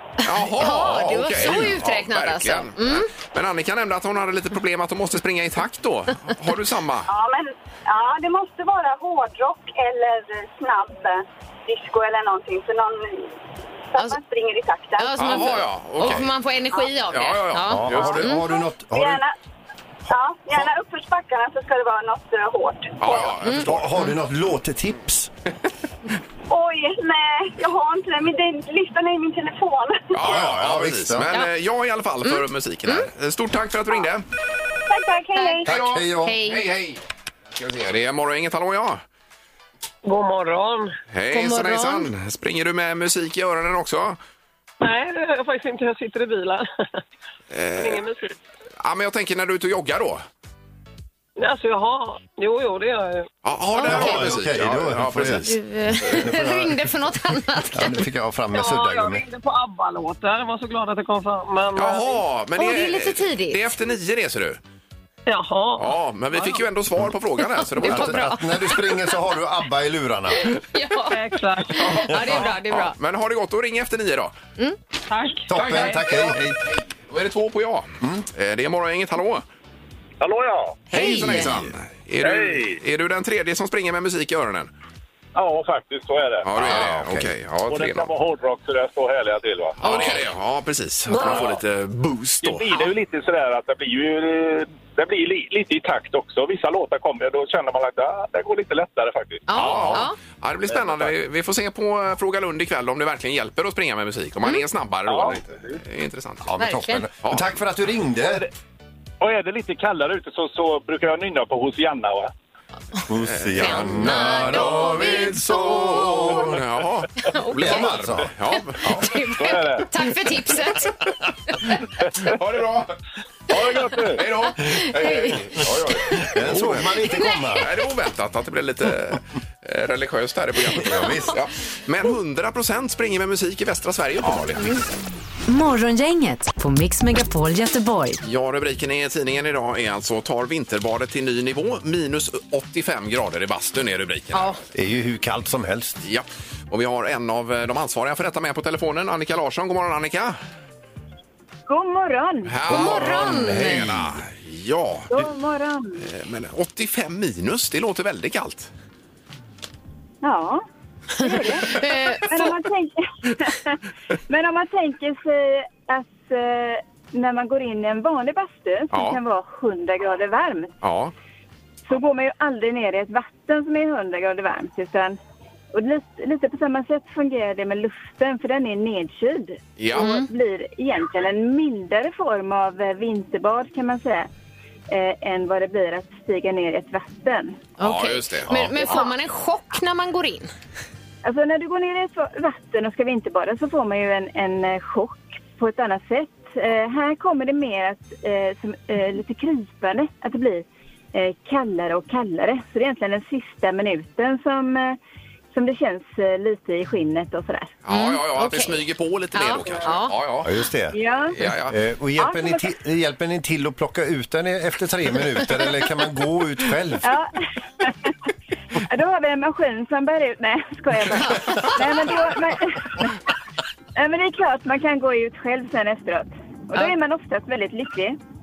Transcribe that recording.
Jaha, Ja, det var okej. så uträknat verkligen. alltså. Men Annika nämnde att hon hade lite problem att hon måste springa i takt då. Har du samma? Ja, men ja, det måste vara hårdrock eller eh, snabb eh, disco eller någonting. För någon, så att Alltså- man springer i takten. Ja, så man Jaha, får, ja, okej. Och man får energi av det. Ja, ja, ja. ja har, du, Mm. har du något... Har du, Gärna, ja, gärna uppförsbackarna så ska det vara något eh, hårt. Ja, ja, jag förstår. har, har du något låttips? Oj, nej, jag har inte den. Min- den- Listan är i min telefon. Ja, ja, ja, visst. Men eh, jag i alla fall för Mm. musiken här. Eh, Stort tack för att du ringde. Tack, tack. Hej, hej. Hej, hej. Ska vi se, Det är Morgongänget, hallå ja. God morgon. Hej, God hejsan, morgon. hejsan. Springer du med musik i öronen också? Nej, det gör jag faktiskt inte. Jag sitter i bilen. Eh, Ingen musik. ja, men jag tänker när du är ute och joggar då. Alltså, jaha. Jo, jo, det gör jag ju. Ja, ja, där Okej, var musik. okej, ja, då ja, får jag- precis. eh, ringde för något annat. Ja, nu fick jag fram en Ja, jag suddgummi. ringde på ABBA-låtar. Jag var så glad att det kom fram. Men, Jaha, men Åh, det är lite tidigt. Det är efter nio det, ser du. Jaha. Ja, men vi fick ju ändå svar på frågan här. Så det var, Det var ju- bra. Att när du springer så har du ABBA i lurarna. Ja, exakt. Ja, det är bra. Det är bra. Ja, men har det gått att ringa efter nio då. Mm. Tack. Toppen, tack. Hej, hej. Mm. Då är det två på ja. Eh, Det är Morgongänget, hallå. Hallå ja. Hejsan hejsan. Är du, är du den tredje som springer med musik i öronen? Ja, faktiskt så är det. Ja, du är Ah, det. Okej. Ja, och tre det då. kan vara hårdrock så där står härliga till va? Ja, det är det. Ja, precis. Att man får lite boost Det då. blir det ju lite sådär att det blir ju eh, det blir li, lite i takt också. Vissa låtar kommer då känner man att ah, det går lite lättare faktiskt. Ja. Ja, det blir spännande. Vi- Vi får se på eh, Fråga Lund ikväll om det verkligen hjälper att springa med musik. Om man är snabbare då eller inte. Det är intressant. Ja, men toppen. Mm. Men Tack för att du Och är ringde. det, och är det lite kallare ute så, så brukar jag nynna på Hosianna va? Hosianna Davidsson. Jaha, det blev Okej. varm. Ja, Tack för tipset. ha det bra. Ha det gott nu. Hej då. Hej. Den såg man inte komma. Nej, det var oväntat att det blev lite eh, religiöst här i programmet. Ja, Ja. Men 100 procent springer med musik i västra Sverige uppenbarligen. Morgongänget på Mix Megapol Göteborg. Ja, rubriken i tidningen idag är alltså Tar vinterbadet till ny nivå. Minus 85 grader i bastun är rubriken. Det är ju hur kallt som helst. Ja. Och vi har en av eh, de ansvariga för detta med på telefonen, Annika Larsson. God morgon Annika! God morgon! God morgon! Hejna. Ja, God morgon! eh, men 85 minus, det låter väldigt kallt. Ja, det gör Eh, det. Men om man tänker, men om man tänker sig att eh, när man går in i en vanlig bastu som Ja. kan vara 100 grader varmt Ja, så går man ju aldrig ner i ett vatten som är 100 grader varmt. Utan, och lite, lite på samma sätt fungerar det med luften för den är nedkyld. Ja. Och blir egentligen en mildare form av eh, vinterbad kan man säga. Eh, än vad det blir att stiga ner i ett vatten. ja just det. Men, men får man en chock när man går in? Alltså när du går ner i ett va- vatten och ska vinterbada så får man ju en, en eh, chock på ett annat sätt. Eh, här kommer det mer att, eh, som, eh, lite krypande, att det blir eh, kallare och kallare. Så det är egentligen den sista minuten som, eh, som det känns eh, lite i skinnet och sådär. Ja, ja, ja att det smyger på lite mer då kanske. Ja, ja. Ja, just det. Ja. Ja, ja. Eh, Och hjälper, Ja, ni till, hjälper ni till att plocka ut den efter tre minuter eller kan man gå ut själv? Ja. Ja, då har vi en maskin som bär ut... Nej, skojar bara. Nej, men, då, men, Nej, men det är klart man kan gå ut själv sen efteråt. Och då är man oftast väldigt lycklig.